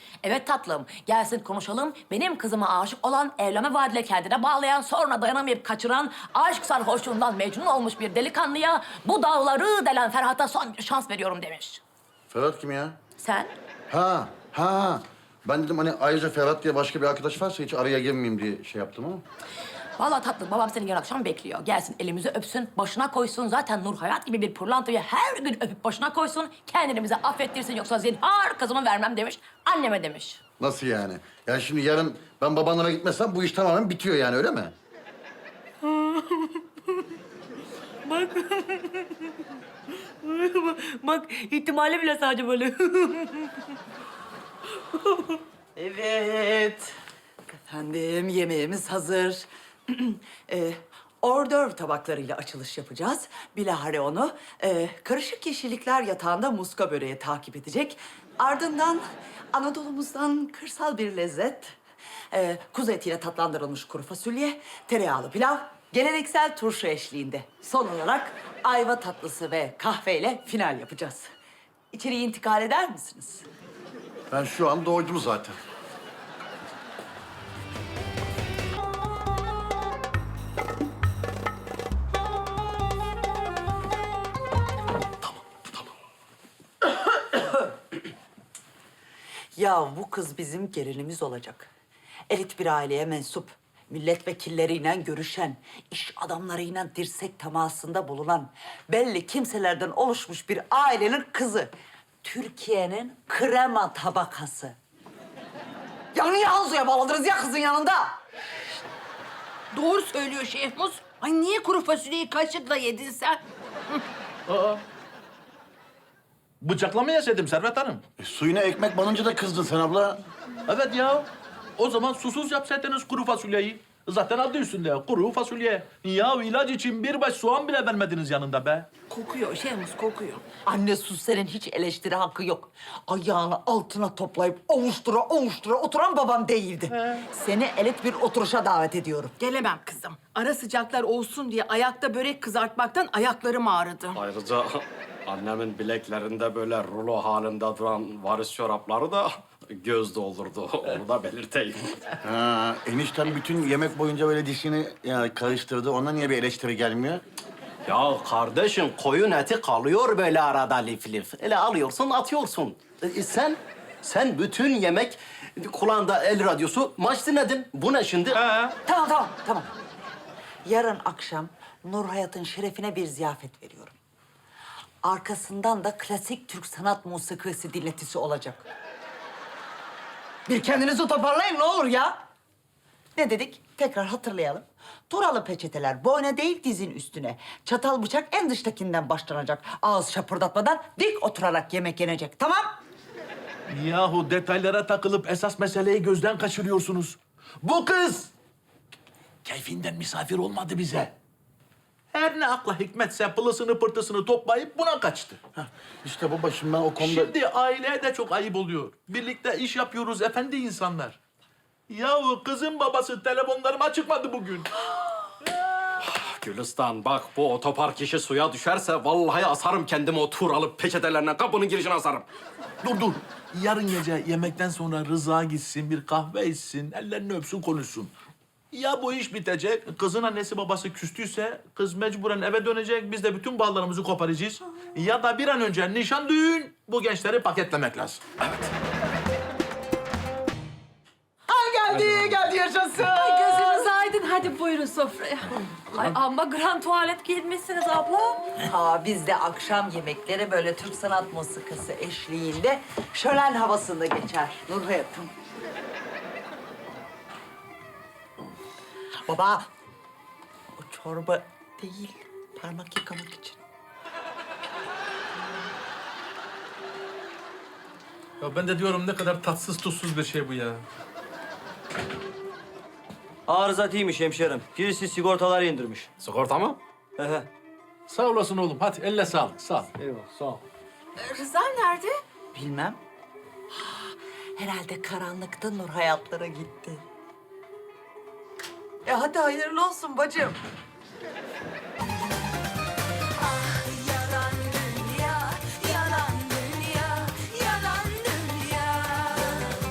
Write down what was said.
Evet tatlım, gelsin konuşalım. Benim kızıma aşık olan, evlenme vaadiyle kendine bağlayan, sonra dayanamayıp kaçıran, aşk sarhoşluğundan mecnun olmuş bir delikanlıya bu dağları delen Ferhat'a son bir şans veriyorum demiş. Ferhat kim ya? Sen? Ha, ha. Ben dedim hani ayrıca Ferhat diye başka bir arkadaş varsa hiç araya girmeyeyim diye şey yaptım ama. Vallahi tatlım, babam seni yarın akşam bekliyor. Gelsin elimizi öpsün, başına koysun. Zaten Nur Hayat gibi bir pırlantayı her gün öpüp başına koysun. Kendini bize affettirsin yoksa zinhar kızımı vermem demiş. Anneme demiş. Nasıl yani? Yani şimdi yarın ben babanlara gitmezsem bu iş tamamen bitiyor yani öyle mi? Bak ihtimali bile sadece böyle. Evet. Efendim yemeğimiz hazır. e, ordör tabaklarıyla açılış yapacağız. Bilahare onu e, karışık yeşillikler yatağında muska böreği takip edecek. Ardından Anadolu'muzdan kırsal bir lezzet. E, kuzu etiyle tatlandırılmış kuru fasulye, tereyağlı pilav, geleneksel turşu eşliğinde. Son olarak ayva tatlısı ve kahveyle final yapacağız. İçeriye intikal eder misiniz? Ben şu an doydum zaten. Ya bu kız bizim gelinimiz olacak. Elit bir aileye mensup, milletvekilleriyle görüşen, iş adamlarıyla dirsek temasında bulunan, belli kimselerden oluşmuş bir ailenin kızı. Türkiye'nin krema tabakası. Ya niye Hanzo'ya bağladınız ya kızın yanında? Doğru söylüyor Şehmuz. Ay niye kuru fasulyeyi kaşıkla yedin sen? Aa. Bıçakla mı yesedim Servet Hanım? E, suyuna ekmek banınca da kızdın sen abla. Evet ya. O zaman susuz yapsaydınız kuru fasulyeyi. Zaten adı üstünde kuru fasulye. Ya ilaç için bir baş soğan bile vermediniz yanında be. Kokuyor Şehmuz kokuyor. Anne sus senin hiç eleştiri hakkı yok. Ayağını altına toplayıp ovuştura ovuştura oturan babam değildi. Seni elit bir oturuşa davet ediyorum. Gelemem kızım. Ara sıcaklar olsun diye ayakta börek kızartmaktan ayaklarım ağrıdı. Ayrıca annemin bileklerinde böyle rulo halinde duran varis çorapları da göz doldurdu. Onu da belirteyim. Ha, enişten bütün yemek boyunca böyle dişini yani karıştırdı. Ona niye bir eleştiri gelmiyor? Ya kardeşim koyun eti kalıyor böyle arada lif lif. Ele alıyorsun atıyorsun. E, sen sen bütün yemek kulağında el radyosu maç dinledin. Bu ne şimdi? He. Tamam tamam tamam. Yarın akşam Nur Hayat'ın şerefine bir ziyafet veriyorum. Arkasından da klasik Türk sanat musikisi dinletisi olacak. Bir kendinizi toparlayın ne olur ya. Ne dedik? Tekrar hatırlayalım. Turalı peçeteler boyna değil dizin üstüne. Çatal bıçak en dıştakinden başlanacak. Ağız şapırdatmadan dik oturarak yemek yenecek. Tamam? Yahu detaylara takılıp esas meseleyi gözden kaçırıyorsunuz. Bu kız keyfinden misafir olmadı bize. Her ne akla hikmetse pılısını pırtısını toplayıp buna kaçtı. İşte baba şimdi ben o konuda... Şimdi aileye de çok ayıp oluyor. Birlikte iş yapıyoruz efendi insanlar. Yahu kızın babası telefonlarıma çıkmadı bugün. Gülistan bak bu otopark işi suya düşerse vallahi asarım kendimi o tur alıp peçetelerine kapının girişine asarım. Dur dur. Yarın gece yemekten sonra Rıza gitsin, bir kahve içsin, ellerini öpsün, konuşsun. Ya bu iş bitecek, kızın annesi babası küstüyse kız mecburen eve dönecek, biz de bütün bağlarımızı koparacağız. Ya da bir an önce nişan düğün, bu gençleri paketlemek lazım. Ay geldi, geldi yaşasın. Ay gözünüz aydın. Hadi buyurun sofraya. Ay amma grand tuvalet giyinmişsiniz abla. Aa, biz de akşam yemekleri böyle Türk sanat musikası eşliğinde şölen havasında geçer Nur Hayatım. Baba, o çorba değil, parmak yıkamak için. Ya ben de diyorum ne kadar tatsız tuzsuz bir şey bu ya. Arızatıymış hemşerim. Birisi sigortalar indirmiş. Sigorta mı? Ehe. Sağ olasın oğlum, hadi elle sağlık, sağ ol. Eyvallah. Sağ ol. Rıza nerede? Bilmem. Herhalde karanlıkta Nur Hayatlara gitti. E hadi hayırlı olsun bacım.